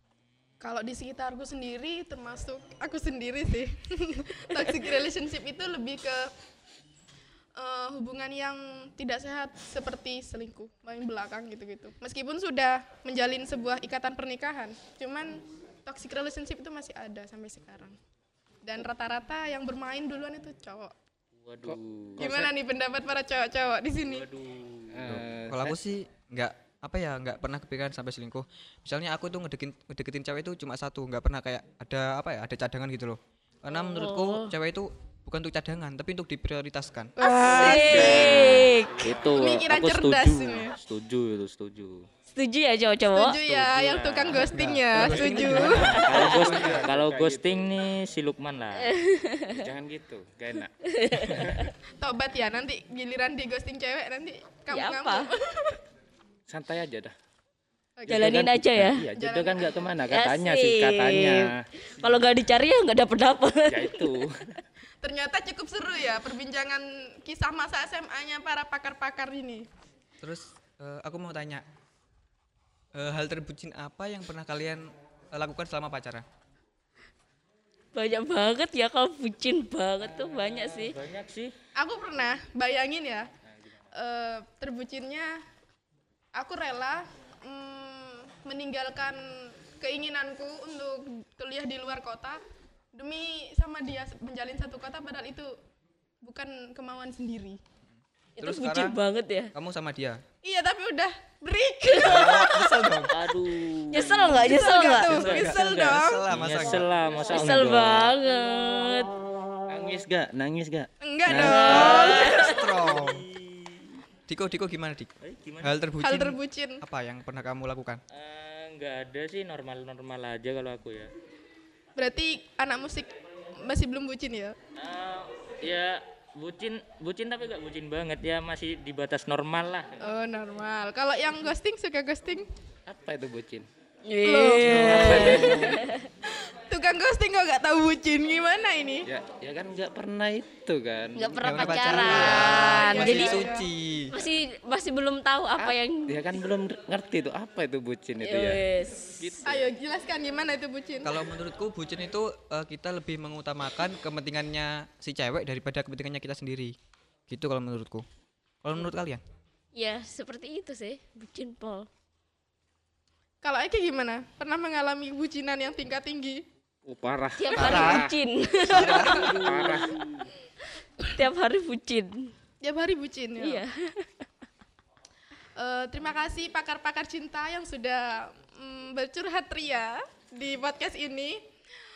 Kalau di sekitarku sendiri termasuk aku sendiri sih. toxic relationship itu lebih ke eh, hubungan yang tidak sehat seperti selingkuh, main belakang gitu-gitu. Meskipun sudah menjalin sebuah ikatan pernikahan, cuman toxic relationship itu masih ada sampai sekarang. Dan rata-rata yang bermain duluan itu cowok. Waduh. Gimana nih pendapat para cowok-cowok di sini? Eh, Kalau aku sih nggak apa ya nggak pernah kepikiran sampai selingkuh. Misalnya aku tuh ngedekin ngedeketin cewek itu cuma satu, nggak pernah kayak ada apa ya ada cadangan gitu loh. Karena menurutku cewek itu bukan untuk cadangan tapi untuk diprioritaskan. Asik. Itu Pemikiran aku cerdas setuju. ini. Setuju itu setuju. setuju ya cowok-cowok Setuju ya, yang tukang ghosting ya, setuju. Kalau ghost- kalau ghosting nih si Lukman lah. Eh, jangan gitu, gak enak. Tobat ya, nanti giliran di ghosting cewek nanti kamu Ya apa? ngamuk. Santai aja dah. jalanin aja ya Iya, jodoh kan nggak kemana katanya Asik. sih katanya. kalau nggak dicari ya nggak dapet dapet Ya itu. Ternyata cukup seru ya perbincangan kisah masa SMA-nya para pakar-pakar ini. Terus eh, aku mau tanya eh, hal terbucin apa yang pernah kalian eh, lakukan selama pacaran? banyak banget ya kalau bucin banget tuh banyak sih Banyak sih. Aku pernah bayangin ya, eh, terbucinnya aku rela mm, meninggalkan keinginanku untuk kuliah di luar kota demi sama dia menjalin satu kota padahal itu bukan kemauan sendiri. itu Terus bucin sekarang- banget ya Kamu sama dia? Iya tapi udah break. Iya, Kesel dong. Aduh. nyesel nggak nyesel nggak Tuh, Kesel dong. Kesel lah masa Nyesel lah masa Kesel enggak? banget. Nangis gak? Nangis gak? Enggak dong. Iya, strong. Diko, Diko gimana Dik? Hal terbucin, Hal terbucin. apa yang pernah kamu lakukan? Eh, Nggak ada sih normal-normal aja kalau aku ya. Berarti anak musik masih belum bucin ya? Eh, ya bucin bucin tapi gak bucin banget ya masih di batas normal lah. Oh normal. Kalau yang ghosting suka ghosting? Apa itu bucin? Tukang ghosting kok nggak tahu bucin gimana ini? Ya, ya kan nggak pernah itu kan. Nggak pernah Nggak pernah pacaran. Masih Jadi suci. masih masih belum tahu apa yang Ya kan belum ngerti itu apa itu bucin Gitu itu ya. Iya, Yes. Ayo jelaskan gimana itu bucin. Kalau menurutku bucin itu eh, kita lebih mengutamakan kepentingannya si cewek daripada kepentingannya kita sendiri. Gitu kalau menurutku. Kalau menurut kalian? Ya, seperti itu sih, bucin Pol. Kalau Eki gimana? Pernah mengalami bucinan yang tingkat tinggi? Oh, parah. Tiap hari bucin. Parah. Tiap hari bucin. Iya. Tiap hari bucin ya? Iya. Eh, terima kasih pakar-pakar cinta yang sudah mm, bercurhat ria di podcast ini.